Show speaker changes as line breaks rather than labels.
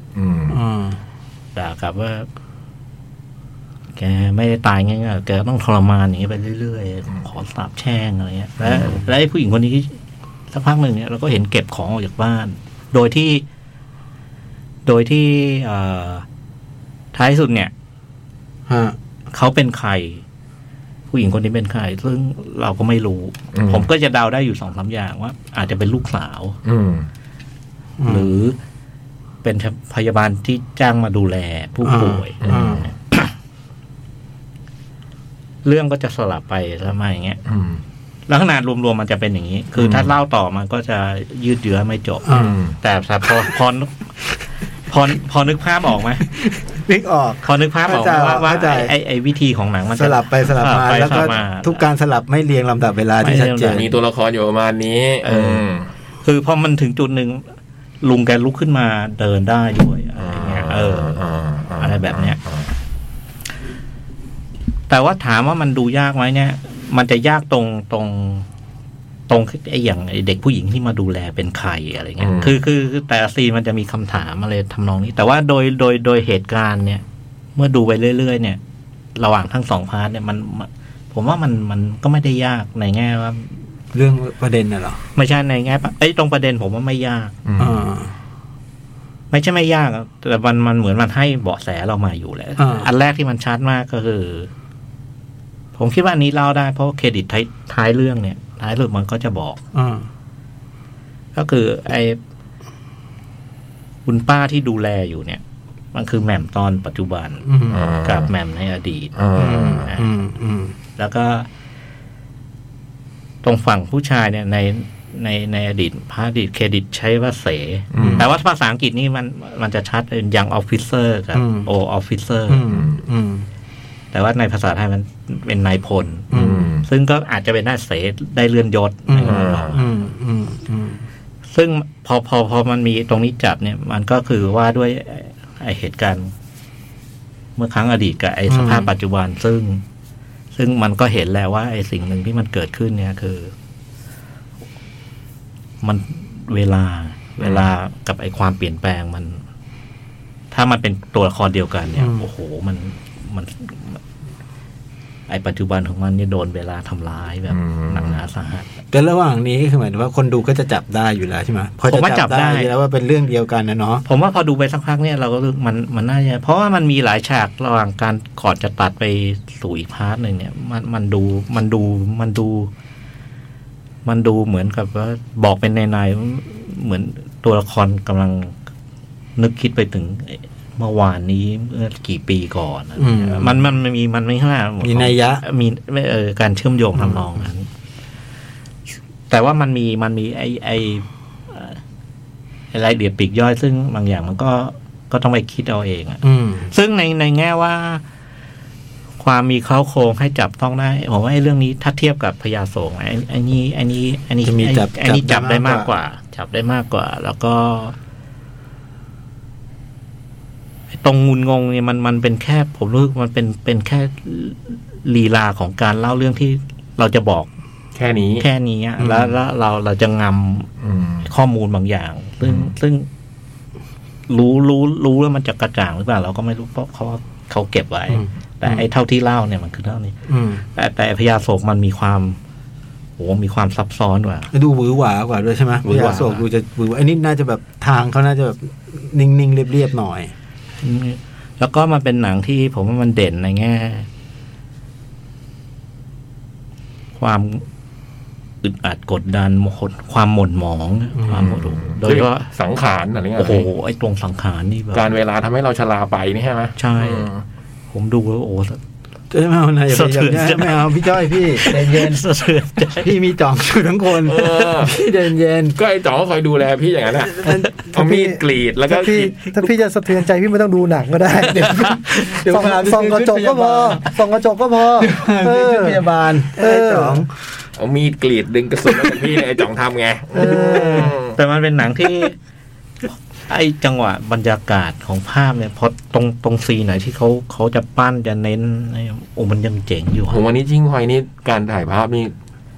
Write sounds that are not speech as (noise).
อืม
อืม
ด่ากลับว่า แกไม่ได้ตายง่ายๆแกต้องทรมานอย่างนี้ไปเรื่อยๆ ขอสาบแช่งอะไรเงี้ย และและไอ้ผู้หญิงคนนี้สักพักหนึ่งเนี่ยเราก็เห็นเก็บของออกจากบ้าน โดยที่ โดยที่เอ่อท้ายสุดเนี่ย
ฮะ
เขาเป็นใคร ผู้หญิงคนนี้เป็นใคร ซึ่งเราก็ไม่รู้
อืม
ผมก็จะเดาได้อยู่สองสามอย่างว่า อาจจะเป็นลูกสาว
อืม
อืม
หรือเป็นพยาบาลที่จ้างมาดูแลผู้ป่วย
อ่า
เรื่องก็จะสลับไปสลับมาอย่างเงี้ย
อืม
ลักษณะรวมๆมันจะเป็นอย่างนี้ คืออ
ม
ถ้าเล่าต่อมันก็จะยืดเยื้อไม่จบ
อ่า
อืม
แต่แต่พอพอ (laughs) พอพอนึกภาพออกไหม
นึกออก
พอนึกภาพออกไหมว่าว่า
เข้าใจ
ไอ้ไอ้ไอ้วิธีของหนังมัน
ส
จะ
ลับไปสลับมา
อ่าไป
แล้วก็
สลับมา
ทุกการสลับไม่เรียงลำดับเวลาที่
ไม่
ชัด
เรียง
เจ
ลำดั
น
บ
มีตัวละครอยู่ประมาณนี้
เอออื
ม
คือพอมันถึงจุดหนึ่งลุงแกลุกขึ้นมาเดินได้ด้วยอะไรเงี้ยเออ อะไรแบบเนี้ย แต่ว่าถามว่ามันดูยากไหมเนี่ย มันจะยากตรงตรงตรงไอ้อย่างไอ้เด็กผู้หญิงที่มาดูแลเป็นใครอะไรเงี้ย
อืม
คือคือคือแต่ละซีนมันจะมีคำถามอะไรทำนองนี้ แต่ว่าโดยโดยโดยเหตุการณ์เนี่ย เมื่อดูไปเรื่อย ๆ เนี่ย ระหว่างทั้งสองพาร์ทเนี่ยมันมันผมว่ามันมันก็ไม่ได้ยากในแง่ว่า
เรื่องประเด็นน่ะเหรอ
ไม่ใช่ในแง่ปะเอ้ยตรงประเด็นผมว่าไม่ยาก
อ่า
ไม่ใช่ไม่ยากอะแต่มันมันเหมือนมันให้เบาะแสเรามาอยู่แล้ว
อ่า
นแรกที่มันชัดมากก็คือ ผมคิดว่าอันนี้เล่าได้เพราะเครดิตท้ายท้ายเรื่องเนี่ย ท้ายสุดมันก็จะบอก
อ่า
ก็คือ ไอ้คุณป้าที่ดูแลอยู่เนี่ย มันคือแหม่มตอนปัจจุบัน
อืม
กับแหม่มในอดีต
อ่า
อืม อืม อืม
แล้วก็ ตรงฝั่งผู้ชายเนี่ย ในในในอดีตพาอดีตเครดิตใช้ว่าเส
อืม
แต่ว่าภาษาอังกฤษนี่มันมันจะชัดเป็นยังออฟฟิเซอร์กับ
อืม
โอออฟฟิเซอร์
อืม อืม
แต่ว่าในภาษาไทยมันเป็นนายพล
อืม
ซึ่งก็อาจจะเป็นหน้าเสได้เลื่อนยศ
อืม
อะไรแบบนั้น
อืม อืม อืม
ซึ่งพอพอพอมันมีตรงนี้จับเนี่ย มันก็คือว่าด้วยไอ้ไอเหตุการณ์ เมื่อครั้งอดีตกับไอสภาพ
อืม
ปัจจุบัน ซึ่ง ซึ่งมันก็เห็นแล้วว่า ไอสิ่งหนึ่งที่มันเกิดขึ้นเนี่ยคือ มันเวลาเวลากับไอความเปลี่ยนแปลงมัน ถ้ามันเป็นตัวละครเดียวกันเนี่ย
อืม
โอ้โหมันมัน ไอปัจจุบันของมันเนี่ยโดนเวลาทำร้ายแบบ
อืม
หนักหนาสาหัส
แต่ระหว่างนี้คือหมายถึงว่าคนดูก็จะจับได้อยู่แล้วใช่ไหมพอ
ผมว่า
จะ
จั
จั
บบ ได้
ได้อยู่แล้วว่าเป็นเรื่องเดียวกันนะเนาะ
ผมว่าพอดูไปสักพักเนี่ยเราก็รู้สึกมันมันน่าจะเพราะว่ามันมีหลายฉากระหว่างการก่อนจะตัดไปสู่อีกพาร์ทหนึ่งเนี่ย มันมันดูมันดูมันดู มันดูเหมือนกับว่าบอกเป็นในๆเหมือนตัวละครกำลังนึกคิดไปถึงเมื่อวานนี้เมื่อกี่ปีก่อนอะไรเงี้ย
อืม
มันมันมันมีมันไม่ห้าหมด
มีนัยยะ
มีเออการเชื่อมโยงทำนองนั้น แต่ว่ามันมีมันมีไอไอ รายละเอียดปลีกย่อยซึ่งบางอย่างมันก็ก็ต้องไปคิดเอาเองอะ
อืม
ซึ่งในในแง่ว่า ความมีเข้าโครงให้จับต้องได้ผมว่าไอ้เรื่องนี้ถ้าเทียบกับพญาโสงฆ์ไอ้ไอ้นี่ไอ้นี่ไอ้นี่
จะมี
ไอ้
จับ
ไอ้นี่
จั
จับบได้มาม
ได้าก ก
ก
ก
ว่า
ว่า
จับได้มากกว่า แล้วก็ไอ้ตรงงุนงงเนี่ยมันมันเป็นแค่ ผมรู้สึกมันเป็นเป็นแค่ลีลาของการเล่าเรื่องที่เราจะบอก
แค่นี้
แค่นี้อะแล้วแล้วเราเราจะงำ
อืม
ข้อมูลบางอย่าง ซึ่ง
อืม
ซึ่งรู้รู้รู้แล้วมันจะกระจ่างหรือเปล่า เราก็ไม่รู้เพราะเขาเขาเก็บไว้
อืม
แต่ไอ้เท่าที่เล่าเนี่ยมันคือเท่านี้
อืม
แต่แต่พญาโศกมันมีความโอ้มีความซับซ้อนกว่า
แล้วดูหวือหวากว่าด้วยใช่ไหม
หวือหวา
พญโศกดูจะหวือหวาอันนี้น่าจะแบบทางเขาน่าจะแบบนิ่งๆ เรียบๆหน่อย
แล้วก็มันเป็นหนังที่ผมว่ามันเด่นในแง่ ความอึดอัดกดดันหดความหม่นหมอง ความหมดโดยเฉพาะ
สังขารอะไรเงี้ย
โอ้โหไอ้ตรงสังขารนี่แบบ
การเวลาทำให้เราชราไปนี่ใช่ไหม
ใช่
อืม
ผมดูแล้วโอ้
เอ้ยไม่เอานะอย่าไป
สะเทือน
อย่า
ใจ
ไปไม่เอาพี่จ้อย
(laughs)
พี่ใจเย็น
สะเทือนใจ
พี่มีจ่องอยู่ทั้งคน
เออ
พี่ใจเย็น
ก็ไอ้จ๋องก็คอยดูแลพี่อย่างนั้นอ่ะเอามีดกรีดแล้วก็
ถ้าพี่ถ้าพี่จะสะเทือนใจพี่ไม่ต้องดูหนังก็ได้
(laughs) เดี๋ยว
ส่อง
พาไป
ส่องกระจกก็พอส่องกระจกก็พอเอ
ซื้อ
อ
ชุดพยาบาล
เอ
ไอ้
อ
จ่อง
เอามีดกรีดดึงกระสุนแล้วแต่พี่เนี่ยไอ้จ๋องทำไง
เออ
แต่มันเป็นหนังที่ (laughs) ไอจังหวะบรรยากาศของภาพเนี่ยพอตรงตรงซีนไหนที่เขาเขาจะปั้นจะเน้นเนี่ยโอ้มันยังเจ๋งอยู่
ผมวันนี้จิ้งพลอยนี่การถ่ายภาพนี่